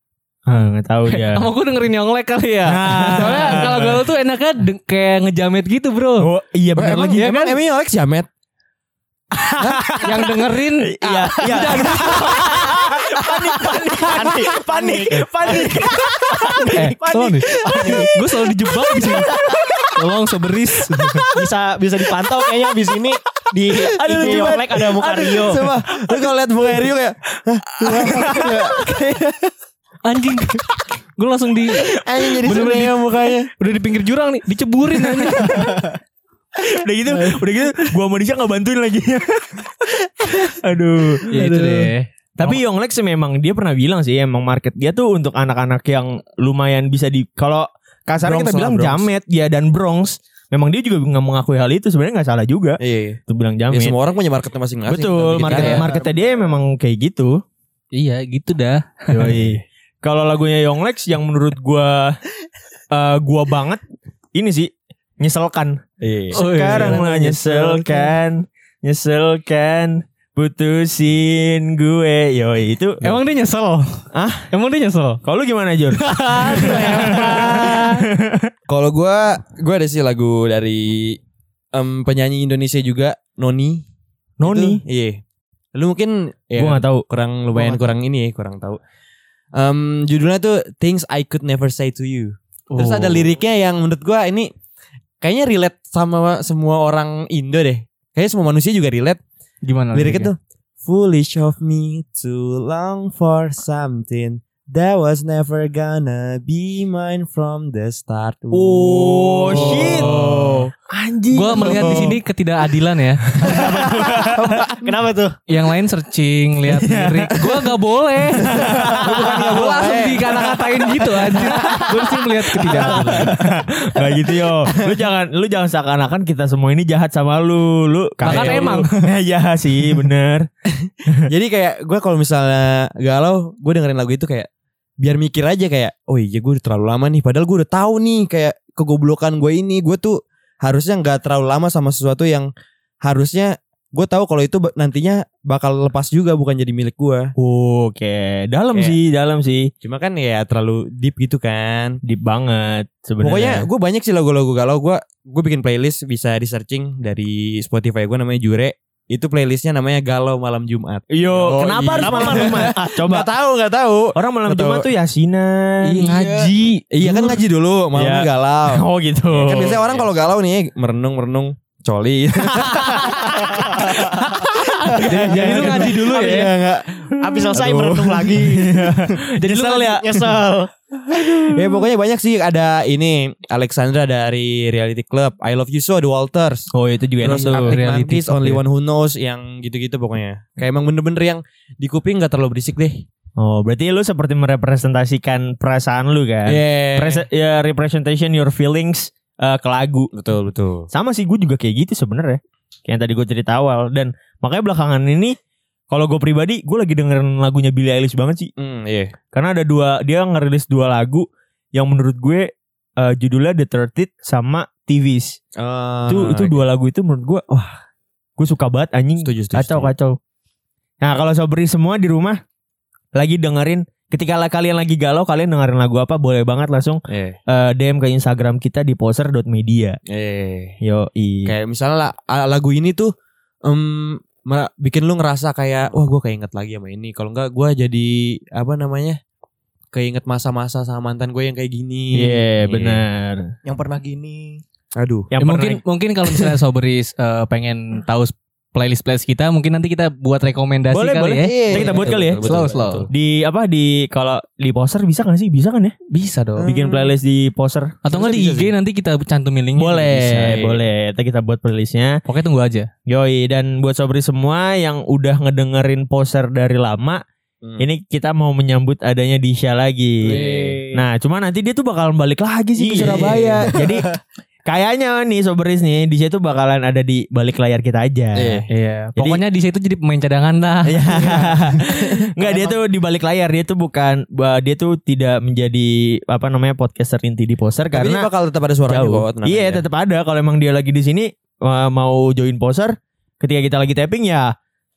Ah, nggak tahu dia. sama gue dengerin yang lek kali ya Nah. soalnya kalau galau tuh enaknya deng- kayak ngejamet gitu bro Oh iya Emang, bener emang, lagi. emang, emang ya, Alex jamet? Oh. yang dengerin ah, Iya, iya. panik, panik, panik, panik, panik. Eh, Panik. tolong nih. Gue selalu dijebak di sini. Tolong soberis. bisa bisa dipantau kayaknya abis ini di Aduh, di lucu banget. Yorlek ada muka Rio. Coba Lu kalau liat bunga Rio kayak Anjing. Gue langsung di Anjing jadi Bener-bener sebenarnya mukanya udah di pinggir jurang nih, diceburin anjing. udah gitu, udah gitu gua sama Disha nggak bantuin lagi. Aduh. Ya itu deh. Tapi Yonglex sih memang dia pernah bilang sih emang market dia tuh untuk anak-anak yang lumayan bisa di kalau kasarnya Bronx kita lah, bilang Bronx. jamet ya dan Bronx. Memang dia juga nggak mengakui hal itu sebenarnya nggak salah juga. Iya Tuh bilang jamet. Ya semua orang punya marketnya masing-masing Betul, Tapi kita market ya. marketnya dia memang kayak gitu. Iya, gitu dah. Yoi. Kalau lagunya Yonglex yang menurut gua eh, gua banget ini sih nyeselkan. Iya. Oh, iya. Sekarang lah nyeselkan, nyeselkan putusin gue. Yoi itu Emang dia nyesel? Hah? Emang dia nyesel? kalau lu gimana Jor? Kalau gue Gue ada sih lagu dari em, Penyanyi Indonesia juga Noni Noni. Itu, Iya Lu mungkin ya, Gue nggak tahu. Kurang lumayan kurang ini ya Kurang tahu Em, Judulnya tuh Things I Could Never Say To You Terus Oh. ada liriknya yang menurut gua ini kayaknya relate sama semua orang Indo deh. Kayaknya semua manusia juga relate. Nah, Gimana ya? Liriknya tuh Foolish of me to long for something that was never gonna be mine from the start. Oh, shit. Oh. Anjing. Gue melihat di sini ketidakadilan ya. Kenapa tuh? Yang lain searching, lihat Iya. lirik. Gue nggak boleh. Gue bukan nggak boleh. Langsung dikata-katain gitu aja. Gue sih melihat ketidakadilan. Gak gitu yo. Lu jangan lu jangan seakan-akan kita semua ini jahat sama lu. Lu Bahkan kaya lu. emang. Iya sih, bener. Jadi kayak gua kalau misalnya galau, gue dengerin lagu itu kayak biar mikir aja kayak, oh iya gue udah terlalu lama nih. Padahal gue udah tahu nih kayak kegoblokan gue ini. Gue tuh harusnya nggak terlalu lama sama sesuatu yang harusnya gue tahu kalau itu ba- nantinya bakal lepas juga bukan jadi milik gue. Oke, dalam Kayak- sih, dalam sih. Cuma kan ya terlalu deep gitu kan. Deep banget Pokoknya sebenarnya. gue banyak sih lagu-lagu galau. Gue gue bikin playlist bisa di searching dari Spotify gue namanya Jure. Itu playlistnya namanya Galau Malam Jumat. yo, Oh, kenapa iya. harus malam Jumat? Ah, Coba. Oh, Nggak tahu, nggak tahu. Orang malam Nggak tahu. Jumat tuh yasinan, Iya. ngaji. Iya kan ngaji dulu, malamnya Iya. galau. Oh gitu. Kan biasanya orang kalau galau nih merenung merenung coli. Iya, Jadi lu ngaji dulu ya. Iya, nggak. Abis selesai Aduh. merenung lagi. jadi Lu sel Iya. ya. kan Nyesel. Ya pokoknya banyak sih ada ini Alexandra dari Reality Club, I Love You So The Walters. Oh, itu juga enak Terus tuh. Arctic Reality Monkeys, Club Only ya. One Who Knows yang gitu-gitu pokoknya. Kayak emang bener-bener yang di kuping nggak terlalu berisik deh. Oh, berarti lu seperti merepresentasikan perasaan lu kan? Iya. Prese- ya, representation your feelings eh, ke lagu. Betul betul. Sama sih gue juga kayak gitu sebenarnya. Kayak yang tadi gue cerita awal dan makanya belakangan ini kalau gue pribadi gue lagi dengerin lagunya Billie Eilish banget sih. Hmm, iya. Karena ada dua dia ngerilis dua lagu yang menurut gue eh, judulnya The Thirteenth sama TVs. Ah, itu itu iya. dua lagu itu menurut gue wah gue suka banget anjing. Ah, setuju, setuju, Kacau setuju. kacau. Nah kalau sobri semua di rumah lagi dengerin ketika la- kalian lagi galau kalian dengerin lagu apa boleh banget langsung Iya. eh, DM ke Instagram kita di poser.media. Iya. Yo Kayak misalnya la- a- lagu ini tuh em, mer- bikin lu ngerasa kayak wah gue keinget lagi sama ini. Kalau enggak gue jadi apa namanya? Keinget masa-masa sama mantan gue yang kayak gini. Iya Iya. benar. Yang pernah gini. Aduh. Yang Ya, mungkin mungkin kalau misalnya Soberis eh, pengen tahu playlist playlist kita, mungkin nanti kita buat rekomendasi Boleh, kali boleh. ya. Iya. Nanti kita buat kali ya. Slow, slow. di apa di kalau di poster bisa kan sih? Bisa kan ya? Bisa dong. Bikin playlist di poster. Atau enggak di Bisa, IG bisa. nanti kita cantumin Iya, linknya. Boleh, Bisa. boleh. Nanti kita buat playlistnya. Pokoknya tunggu aja. Yoi dan buat sobri semua yang udah ngedengerin poster dari lama, Hmm. ini kita mau menyambut adanya Disha lagi. Nah, cuma nanti dia tuh bakalan balik lagi sih ke Iya. Surabaya. Jadi kayaknya nih sobris nih, Disha tuh bakalan ada di balik layar kita aja. Iya. Iya. Jadi- Pokoknya di situ jadi pemain cadangan lah. Ya. Enggak dia tuh di balik layar dia tuh bukan bah, dia tuh tidak menjadi apa namanya podcaster inti di poster Tapi ini karena bakal tetap ada suaranya jauh. kok. tenang Iya, aja. tetap ada kalau emang dia lagi di sini eh, mau join poster ketika kita lagi tapping ya